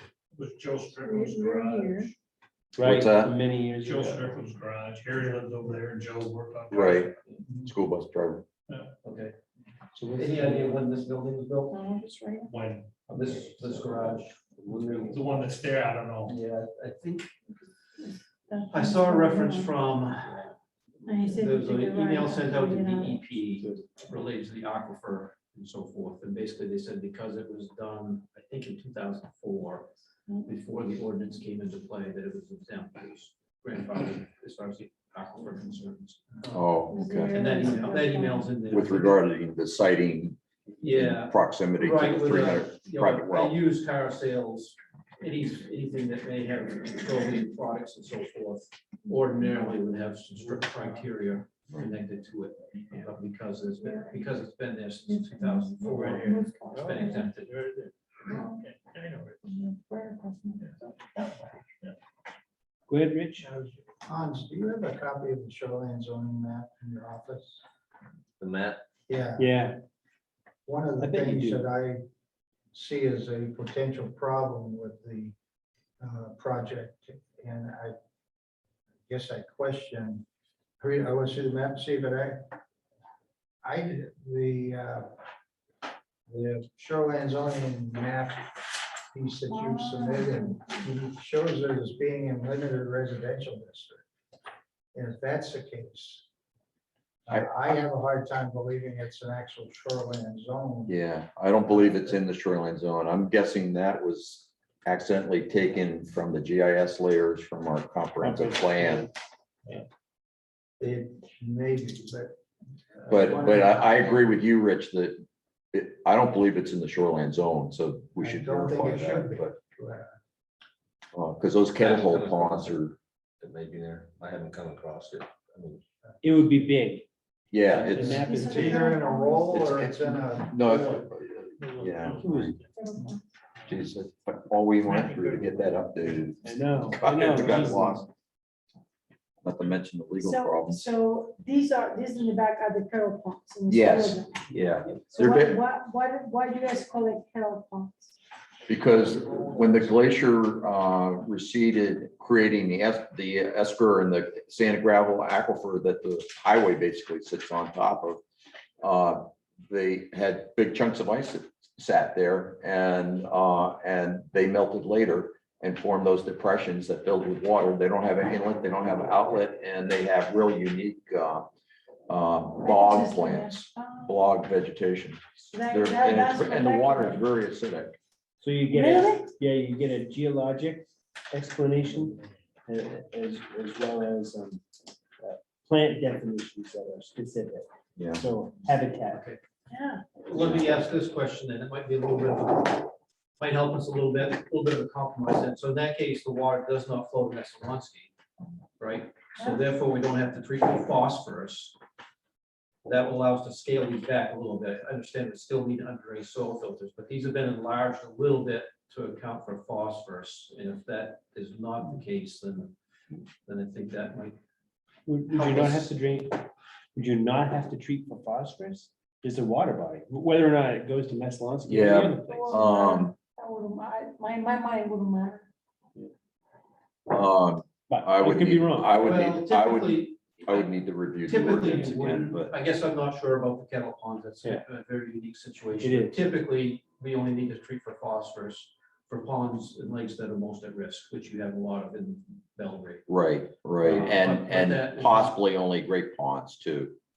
was Joe Strickland's We're garage. here. right, What's that? many years Joe ago. Strickland's garage. Harry lives over there and Joe worked on. Right. school bus driver. Okay, So what's any the- idea when this building was built, No, it's right. When, this, this garage? the one that's there, I don't know. Yeah, I think, The- I saw a reference from, I said there's to an the email right, sent out to E you know. DEP related to the aquifer and so forth, and basically they said because it was done, I think in two thousand four, Mm-hmm. before the ordinance came into play, that it was exempt, it was grandfathered as far as the aquifer concerns. Oh, okay. And that email, that email's in there. With regard to the sighting. Yeah. Proximity to Right, the with, three uh, hundred, you private know, well. they use car sales, any, anything that may have petroleum products and so forth, ordinarily would have some strict criteria connected to it. But because it's been, because it's been there since two thousand Right four, here. it's been exempted. Oh. I know it. Go ahead, Rich. Hans, do you have a copy of the shoreline zoning map in your office? The map. Yeah, Yeah, one of I the bet you things do. that I see as a potential problem with the uh, project, and I guess I question, I mean, I went through the map, see, but I, I, did- the, uh, the shoreline zoning map piece that you submitted shows it as being in limited residential district. And if that's the case, I, I have a hard time believing it's an actual shoreline zone. Yeah, I don't believe it's in the shoreline zone. I'm guessing that was accidentally taken from the GIS layers from our comprehensive plan. It may be, but. uh, I But, wonder- but I, I agree with you, Rich, that it, I don't believe it's in the shoreline zone, so we I should don't think verify it should be. that, but, uh, cause those kettle hole ponds are, that may be there. I haven't come across it. I mean, it would be big. yeah, The it's, map is It's big. either in a roll or It's- it's in a. no, it's- yeah. Geez, but all we went through to get that updated. I know, I God, know. it got Jesus. lost. Not to mention the legal So, problems. so these are, these in the back are the kettle pumps. and the Yes. solar. Yeah, So They're what, bit- what, what- why do you guys call it kettle pumps? because when the glacier uh, receded, creating the es- the esker and the sand and gravel aquifer that the highway basically sits on top of, uh, they had big chunks of ice that sat there and, uh, and they melted later and formed those depressions that filled with water. They don't have an inlet, they don't have an outlet, and they have real unique uh, uh, bog plants, Ah, bog vegetation. that- They're- that- And that's it's- what and the that- water is very acidic. So you get, a yeah, you get a geologic explanation a- as, as well as um, uh, plant definitions that are specific. Yeah. So habitat. Yeah, Let me ask this question, and it might be a little bit, of a- might help us a little bit, a little bit of a compromise, and so in that case, the water does not flow to Messawansky, right? So therefore, we don't have to treat the phosphorus. That will allow us to scale these back a little bit, I understand we still need underground soil filters, but these have been enlarged a little bit to account for phosphorus, and if that is not the case, then, then I think that might, Would would you not have to drink, would you not have to treat for phosphorus? Is a water body, whether or not it goes to Meslansky. or the Yeah. other place. Um, that wouldn't, I- my, my mind wouldn't matter. Um, But I would could be need, wrong. I would well, need, I would, typically, I would need to review the Typically, ordinance you wouldn't. again, but I guess I'm not sure about the kettle ponds. That's a Yeah. a very unique It situation. is. Typically, we only need to treat for phosphorus for ponds and lakes that are most at risk, which you have a lot of in Belgrade. right, right, Uh, but- and, but and that- possibly only great ponds too.